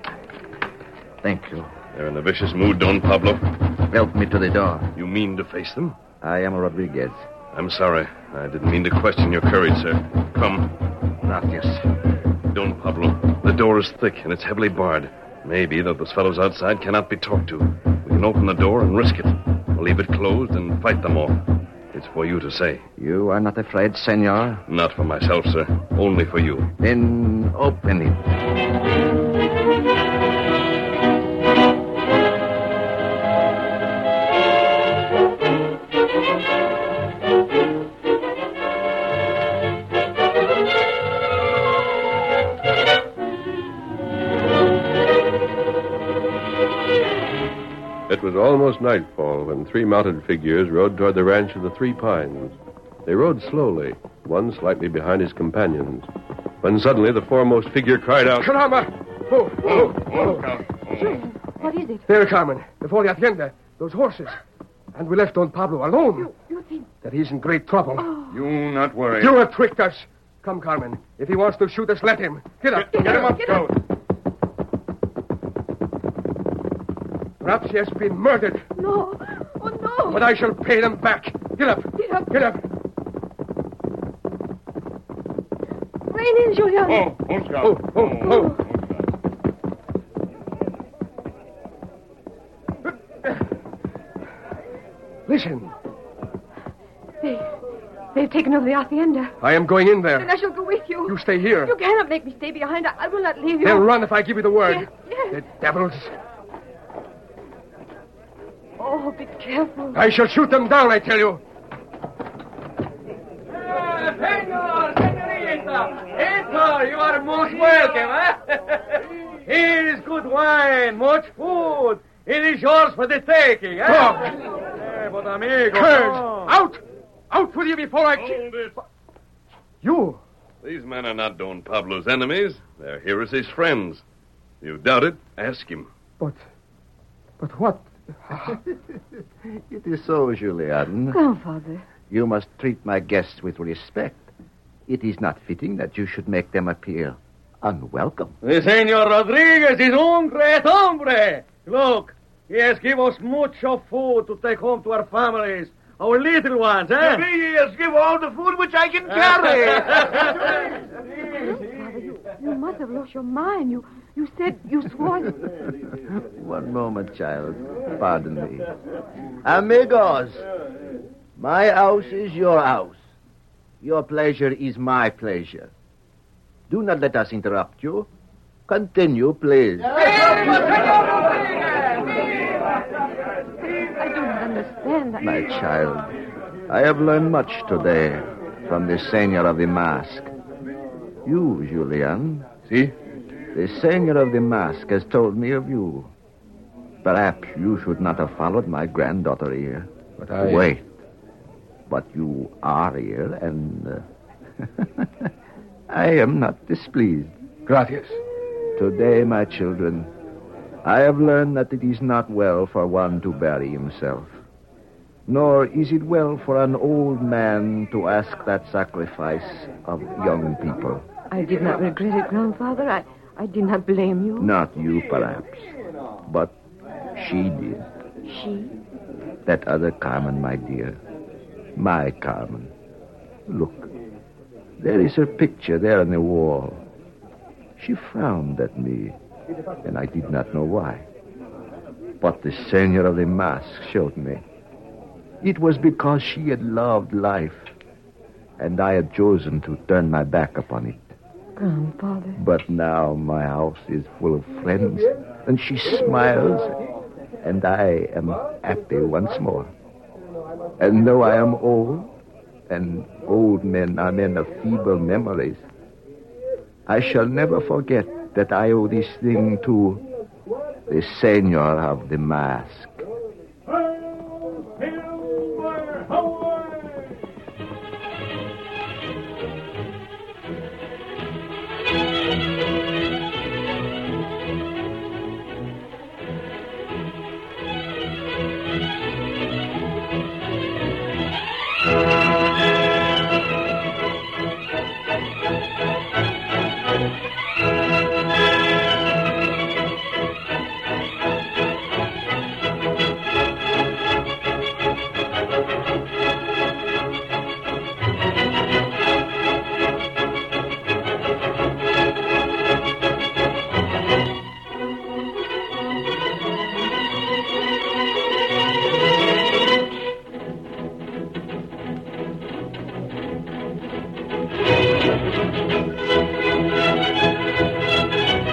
Thank you. They're in a vicious mood, Don Pablo. Help me to the door. You mean to face them? I am Rodriguez. I'm sorry. I didn't mean to question your courage, sir. Come. Gracias. Don Pablo, the door is thick and it's heavily barred. Maybe that those fellows outside cannot be talked to. We can open the door and risk it. Or leave it closed and fight them off. It's for you to say. You are not afraid, senor? Not for myself, sir. Only for you. Then open it. it was almost nightfall when three mounted figures rode toward the ranch of the Three Pines. They rode slowly, one slightly behind his companions, when suddenly the foremost figure cried out, Caramba! Oh, oh, oh. What is it? There, Carmen. Before the hacienda, those horses. And we left Don Pablo alone. You think... That he's in great trouble. You not worry. You have tricked us. Come, Carmen. If he wants to shoot us, let him. Get up. Get him up, Scout. Perhaps he has been murdered, No. Oh, no. but I shall pay them back. Get up. Get up. Get up. Rein in, Julian. Oh, oh, Oh, Scout. oh, oh. Listen, They, they've taken over the hacienda. I am going in Then there. I shall go with you. Uh, You stay here. You cannot make me stay behind. I, I will not leave you. They'll run if I give you the word. Yes, yes. The devils. Oh, be careful. I shall shoot them down, I tell you. Senor, senorita, enter. You are most welcome, eh? Here is good wine, much food. It is yours for the taking, eh? Dog. Eh, but amigo. Curse! no. Out! Out with you before I kill Hold it. you. These men are not Don Pablo's enemies. They're Hirose's friends. You doubt it? Ask him. But, but what? It is so, Julian. Grandfather. You must treat my guests with respect. It is not fitting that you should make them appear unwelcome. The Senor Rodriguez is un great hombre. Look, he has given us much of food to take home to our families, Our little ones, eh? The big ears give all the food which I can Father, you, you must have lost your mind. You, you said you swore. you- One moment, child. Pardon me. Amigos, my house is your house. Your pleasure is my pleasure. Do not let us interrupt you. Continue, please. I don't understand. I- My child, I have learned much today from the Senor of the Mask. You, Julian. See? The Senor of the Mask has told me of you. Perhaps you should not have followed my granddaughter here. But I- Wait. But you are here, and. uh, I am not displeased. Gracias. Today, my children, I have learned that it is not well for one to bury himself. Nor is it well for an old man to ask that sacrifice of young people. I did not regret it, Grandfather. I, I did not blame you. Not you, perhaps, but she did. She? That other Carmen, my dear. My Carmen. Look, there is her picture there on the wall. She frowned at me, and I did not know why. But the Senor of the Mask showed me. It was because she had loved life, and I had chosen to turn my back upon it. Grandfather. But now my house is full of friends, and she smiles, and I am happy once more. And though I am old, and old men are men of feeble memories, I shall never forget that I owe this thing to the Senor of the Mask.